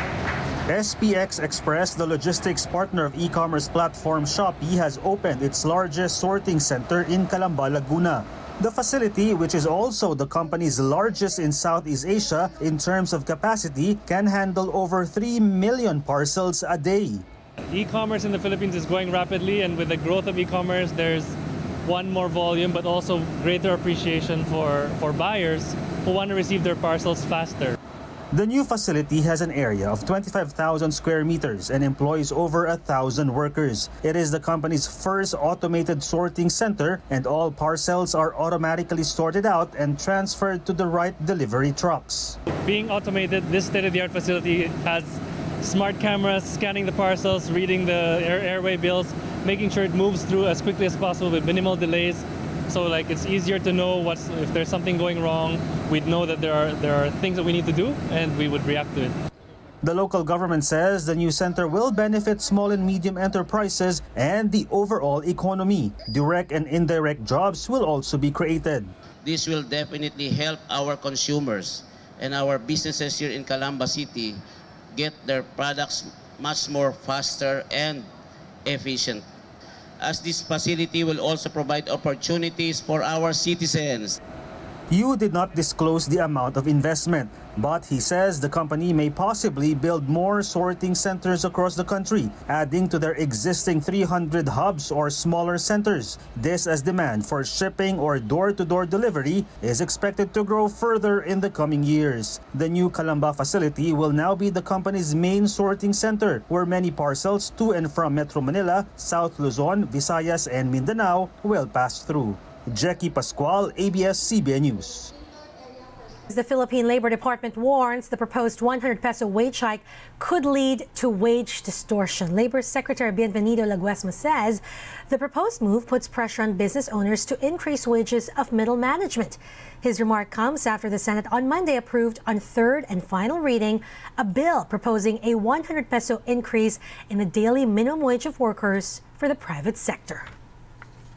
SPX Express, the logistics partner of e-commerce platform Shopee, has opened its largest sorting center in Calamba, Laguna. The facility, which is also the company's largest in Southeast Asia in terms of capacity, can handle over 3 million parcels a day. E-commerce in the Philippines is growing rapidly, and with the growth of e-commerce, there's one more volume, but also greater appreciation for, for buyers who want to receive their parcels faster. The new facility has an area of 25,000 square meters and employs over a thousand workers. It is the company's first automated sorting center, and all parcels are automatically sorted out and transferred to the right delivery trucks. Being automated, this state-of-the-art facility has smart cameras scanning the parcels, reading the air airway bills, making sure it moves through as quickly as possible with minimal delays so like it's easier to know what's if there's something going wrong, we'd know that there are there are things that we need to do and we would react to it. The local government says the new center will benefit small and medium enterprises and the overall economy. Direct and indirect jobs will also be created. This will definitely help our consumers and our businesses here in Calamba City get their products much more faster and efficient as this facility will also provide opportunities for our citizens. Yu did not disclose the amount of investment, but he says the company may possibly build more sorting centers across the country, adding to their existing 300 hubs or smaller centers. This as demand for shipping or door-to-door -door delivery is expected to grow further in the coming years. The new Calamba facility will now be the company's main sorting center, where many parcels to and from Metro Manila, South Luzon, Visayas, and Mindanao will pass through. Jackie Pascual, ABS-CBN News. The Philippine Labor Department warns the proposed 100 peso wage hike could lead to wage distortion. Labor Secretary Bienvenido Laguesma says the proposed move puts pressure on business owners to increase wages of middle management. His remark comes after the Senate on Monday approved on third and final reading a bill proposing a 100 peso increase in the daily minimum wage of workers for the private sector